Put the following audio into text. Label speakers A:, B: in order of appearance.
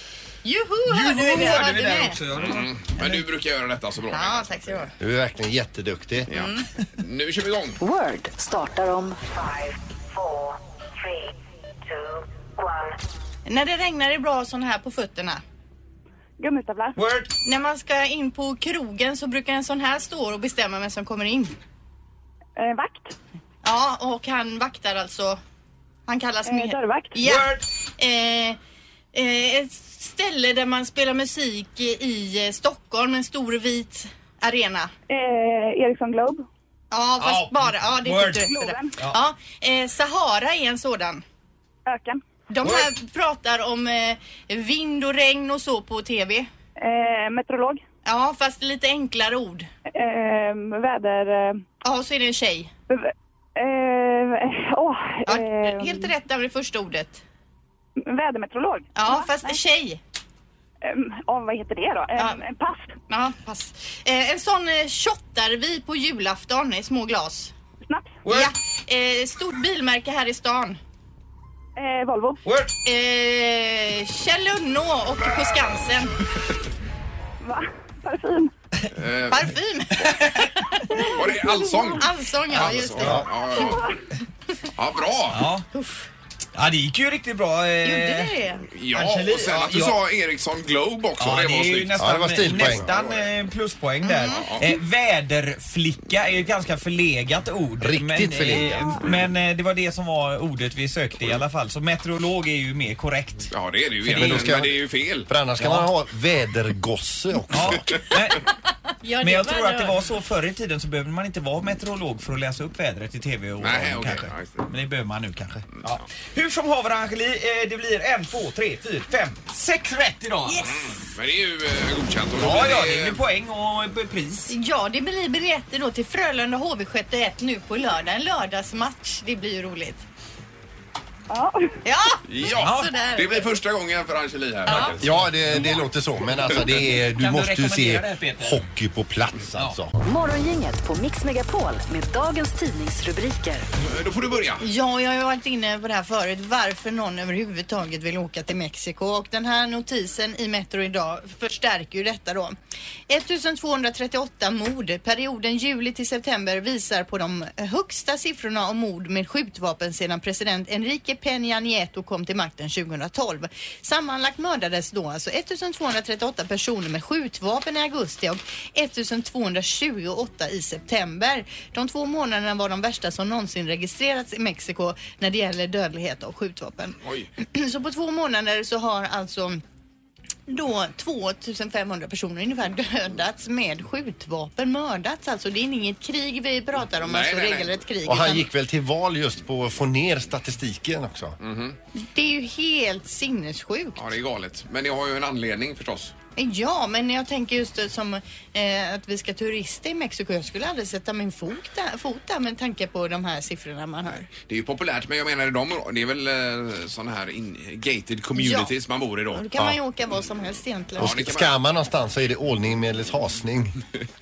A: Juhu, hörde ni det? Hörde ni det?
B: Mm. Men du brukar göra detta så bra.
A: Ja, tack ska du ha.
C: Du är verkligen jätteduktig.
B: Ja. Nu kör vi igång.
D: Word startar om
A: När det regnar är bra sån här på fötterna.
E: Gummistövlar.
F: Word!
A: När man ska in på krogen så brukar en sån här stå och bestämma vem som kommer in.
E: Eh, vakt.
A: Ja, och han vaktar alltså. Han kallas
E: Eh,
A: med...
E: dörrvakt.
A: Ja. Eh, eh, ett ställe där man spelar musik i eh, Stockholm, en stor vit arena.
E: Eh, Ericsson Globe.
A: Ja, fast
F: Ja.
A: bara... Ja, det
F: Word.
A: fick du rätt för det.
E: Globen.
A: Ja. Eh, Sahara är en sådan.
E: Öken.
A: De här pratar om eh, vind och regn och så på TV.
E: Eh, meteorolog.
A: Ja, fast lite enklare ord.
E: Eh,
G: Ehm,
E: väder... Eh,
A: Ja, och så är det en tjej.
E: eh, åh,
A: Ja,
E: eh,
A: Helt rätt där med det första ordet.
E: Vädermeteorolog.
A: Ja, fast tjej.
E: Eh, åh, vad heter det då? Eh,
A: Ja.
E: en Pass.
A: Ja, pass. Eh, en sån eh, shottar vi på julafton i små glas.
E: Snaps.
F: Word.
A: Ja. Eh, stort bilmärke här i stan.
E: Eh, Volvo.
F: Word!
A: Eh, Kjell Unnå och På Skansen.
E: Va? Parfym.
B: Eh,
A: Parfym!
B: var det allsång?
A: Allsång, ja just det.
B: Ja, ja, ja. ja, bra.
F: Ja. ja, det gick ju riktigt bra. eh,
A: Gjorde det det?
B: Ja,
F: Angeli,
B: och sen
F: ja,
B: att du
F: ja.
B: sa Ericsson Globe också.
F: Ja,
B: det var Mm.
F: är ju
B: snyggt.
F: nästan,
C: Ja, det var stilpoäng.
F: nästan eh, pluspoäng där. Eh, väderflicka är ju ett ganska förlegat ord.
C: Riktigt
F: men, eh,
C: förlegat.
F: Men eh, det var det som var ordet vi sökte i alla fall. Så meteorolog är ju mer korrekt.
B: Ja, det är det ju
F: Mm. Men då
B: egentligen. Men,
C: ska-
B: det är ju fel.
C: För annars kan man ha vädergosse också.
F: Ja, men,
A: Ja,
F: men jag tror att det var så förr i tiden så behövde man inte vara meteorolog för att läsa upp vädret i TV och
B: Nej,
F: radio
B: okej.
F: kanske.
B: Ja, just det. Mm,
F: Men det behöver man nu kanske. Ja. Hur som haver Angeli, eh, det blir en, två, tre, fyra, fem, sex rätt idag.
B: Mm, Men det är ju eh, godkänt. Och då
F: Ja,
B: blir
F: ja, det blir poäng och eh, pris.
A: Ja, det blir biljetter då till Frölunda HV71 nu på lördag. En lördagsmatch. Det blir ju roligt.
E: Ja.
A: Ja!
B: Ja,
A: Sådär.
B: det blir första gången för Angeli här. faktiskt.
C: Ja, det, det låter så. Men alltså, det är, du
F: Kan du
C: måste ju se
F: rekommendera det här, Peter?
C: hockey på plats alltså.
D: Morgongänget på Mix Megapol med dagens tidningsrubriker.
B: Eh, Då får du börja.
A: Ja, jag har ju varit inne på det här förut, varför någon överhuvudtaget vill åka till Mexiko och den här notisen i Metro idag förstärker ju detta då. 1238 mord perioden juli till september visar på de högsta siffrorna om mord med skjutvapen sedan president Enrique Enrique Peña Nieto kom till makten 2012. Sammanlagt mördades då alltså 1238 personer med skjutvapen i augusti och 1228 i september. De två månaderna var de värsta som någonsin registrerats i Mexiko när det gäller dödlighet av skjutvapen. Så på två månader så har alltså då 2500 personer ungefär dödats med skjutvapen, mördats alltså. Det är inget krig vi pratar om,
C: Nej,
A: alltså
C: nej, nej.
A: regelrätt krig.
C: Och han
A: utan
C: gick väl till val just på att få ner statistiken också.
A: Det är ju helt sinnessjukt.
B: Ja, det är galet. Men det har ju en anledning förstås.
A: Ja, men jag tänker just det som eh, att vi ska turista i Mexiko. Jag skulle aldrig sätta min fot där, fot där med tanke på de här siffrorna man hör.
B: Det är ju populärt, men jag menar i de, det är väl eh, sådana här in, gated communities man bor i då.
A: Och då kan man ju åka var som helst egentligen.
C: Och ska- ska man någonstans så är det ordning medelst hasning.